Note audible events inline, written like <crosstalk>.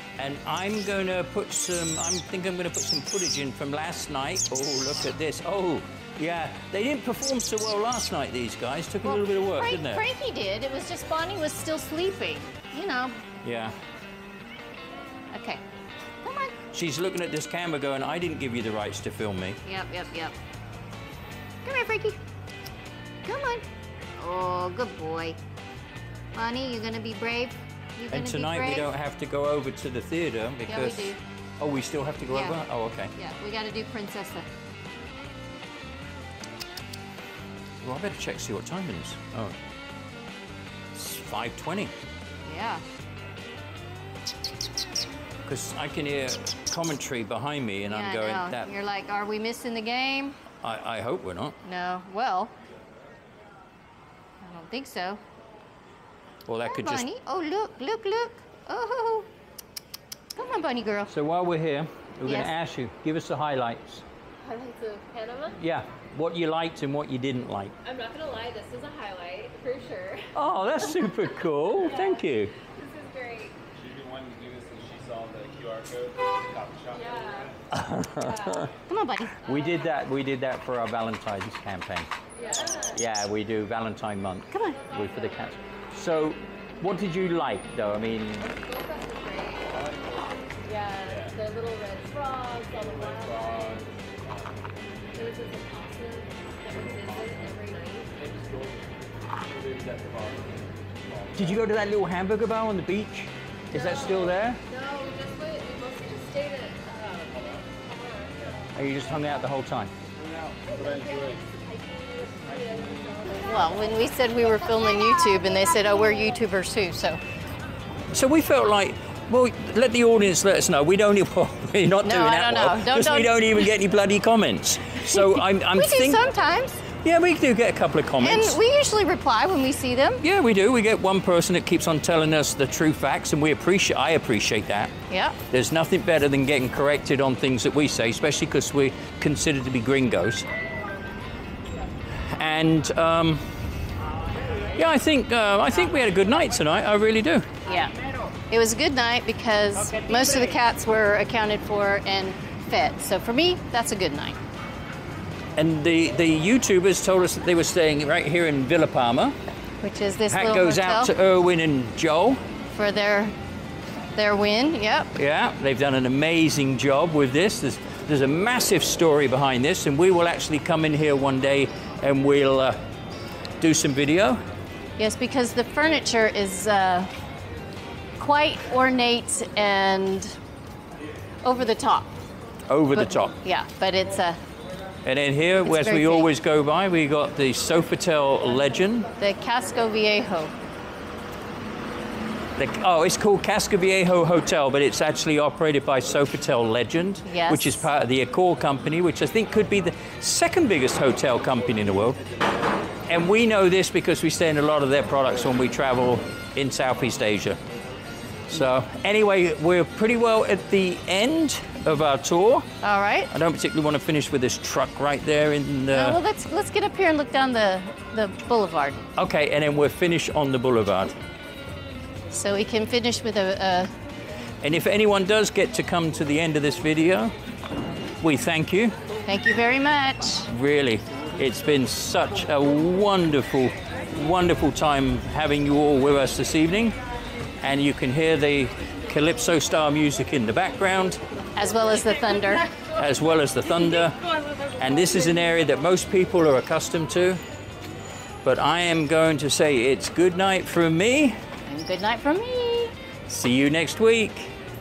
And I'm going to put some, I think I'm going to put some footage in from last night. Oh, look at this. Oh, yeah. They didn't perform so well last night, these guys. Took a little bit of work, Frank- didn't they? Frankie did. It was just Bonnie was still sleeping. You know. Yeah. Okay. Come on. She's looking at this camera going, I didn't give you the rights to film me. Yep, yep, yep. Come here, Frankie. Come on. Oh, good boy. Bonnie, you're gonna be brave? You gonna And tonight we don't have to go over to the theater because. do. Oh, we still have to go Yeah. over? Oh, okay. Yeah, we gotta do Princessa. Well, I better check see what time it is. Oh. It's 5.20. Yeah. Because I can hear commentary behind me and yeah, I'm going, know. that, You're like, are we missing the game? I, I hope we're not. No. Well, I don't think so. Well, that Hi, could just Bonnie. Oh, look, look, look. Oh. Come on, Bunny girl. So while we're here, we're Yes. going to ask you, give us the highlights. Highlights of Panama. Yeah, what you liked and what you didn't like. I'm not gonna lie, this is a highlight for sure. Oh, that's super <laughs> cool. Thank you. This is great. She didn't want to do this and she saw the QR code the coffee shop. Yeah. <laughs> Come on, buddy. We did that. We did that for our Valentine's campaign. Yeah. Yeah, we do Valentine month. Come on. We for the cats. So, what did you like, though? I mean, Yeah, the little red frogs, all the wildlife. Night. did you go to that little hamburger bar on the beach? Is that still there? No, we just went, we mostly just stayed at, uh, Or you just hung out the whole time? Well, when we said we were filming YouTube, and they said, "Oh, we're YouTubers too," so So we felt like, well, let the audience let us know. We don't. <laughs> Well, we're not No, doing I that don't know. well Don't- because we don't- don't even get any bloody comments. So I'm, <laughs> I'm we do thinking. sometimes, Yeah, we do get a couple of comments. and we usually reply when we see them. yeah, we do. We get one person that keeps on telling us the true facts, and we appreciate. I appreciate that. Yeah. There's nothing better than getting corrected on things that we say, especially because we're considered to be gringos. And um, yeah, I think uh, I think we had a good night tonight. I really do. Yeah. It was a good night because most of the cats were accounted for and fed. So for me, that's a good night. And the, the YouTubers told us that they were staying right here in Villa Palma. Which is this Hat goes hotel out to Erwin and Joel. for their their win. Yep. Yeah, they've done an amazing job with this. There's, there's a massive story behind this, and we will actually come in here one day and we'll uh, do some video. Yes, because the furniture is uh, quite ornate and over the top. Over the top. Yeah, but it's a And then here, It's as we big. always go by, we got the Sofitel Legend. the Casco Viejo. The, oh, it's called Casco Viejo Hotel, but it's actually operated by Sofitel Legend, Yes. which is part of the Accor company, which I think could be the second biggest hotel company in the world. And we know this because we stay in a lot of their products when we travel in Southeast Asia. So, anyway, we're pretty well at the end of our tour. All right. I don't particularly want to finish with this truck right there in the. Uh, well, let's let's get up here and look down the the boulevard, Okay, and then we're finished on the boulevard. so we can finish with a. a And if anyone does get to come to the end of this video, we thank you. thank you very much. Really, it's been such a wonderful, wonderful time having you all with us this evening. And you can hear the calypso style music in the background, As well as the thunder. as well as the thunder. And this is an area that most people are accustomed to. But I am going to say it's good night from me. And good night from me. See you next week.